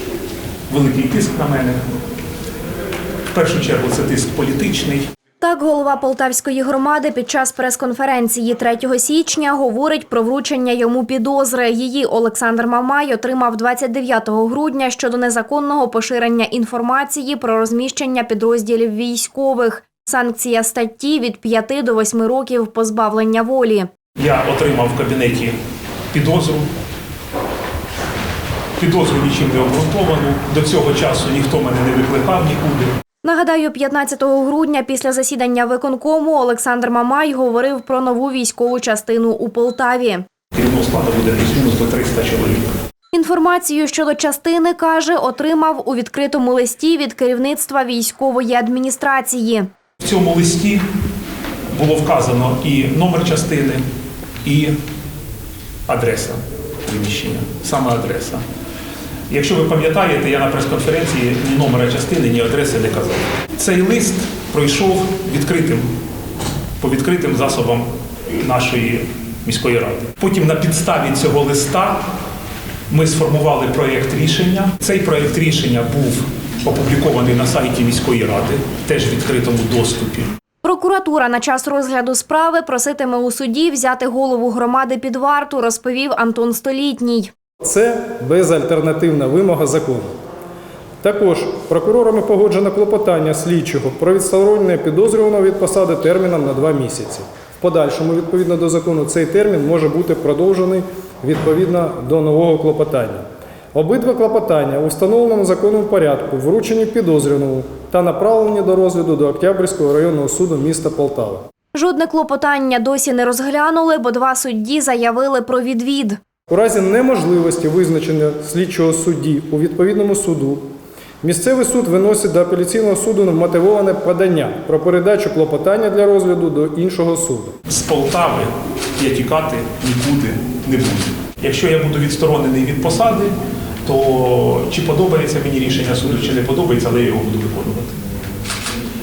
великий тиск на мене. В першу чергу це тиск політичний. Так, голова Полтавської громади під час прес-конференції 3 січня говорить про вручення йому підозри. Її Олександр Мамай отримав 29 грудня щодо незаконного поширення інформації про розміщення підрозділів військових. Санкція статті від 5 до 8 років позбавлення волі. Я отримав в кабінеті підозру. Підозру нічим не обґрунтовану. До цього часу ніхто мене не викликав нікуди. Нагадаю, 15 грудня після засідання виконкому Олександр Мамай говорив про нову військову частину у Полтаві. Керівного складу буде плюс-мінус до 300 чоловік. Інформацію щодо частини каже, отримав у відкритому листі від керівництва військової адміністрації. В цьому листі було вказано і номер частини, і адреса приміщення, саме адреса. Якщо ви пам'ятаєте, я на прес-конференції ні номера частини, ні адреси не казав. Цей лист пройшов відкритим, по відкритим засобам нашої міської ради. Потім на підставі цього листа ми сформували проєкт рішення. Цей проєкт рішення був опублікований на сайті міської ради, теж в відкритому доступі. Прокуратура на час розгляду справи проситиме у суді взяти голову громади під варту, розповів Антон Столітній. Це безальтернативна вимога закону. Також прокурорами погоджено клопотання слідчого про відсторонення підозрюваного від посади терміном на два місяці. В подальшому, відповідно до закону, цей термін може бути продовжений відповідно до нового клопотання. Обидва клопотання у встановленому законом порядку вручені підозрюваному та направлені до розгляду до Октябрьського районного суду міста Полтава. Жодне клопотання досі не розглянули, бо два судді заявили про відвід. У разі неможливості визначення слідчого судді у відповідному суду, місцевий суд виносить до апеляційного суду мотивоване подання про передачу клопотання для розгляду до іншого суду. З Полтави я тікати нікуди не буду. Якщо я буду відсторонений від посади, то чи подобається мені рішення суду, чи не подобається, але я його буду виконувати.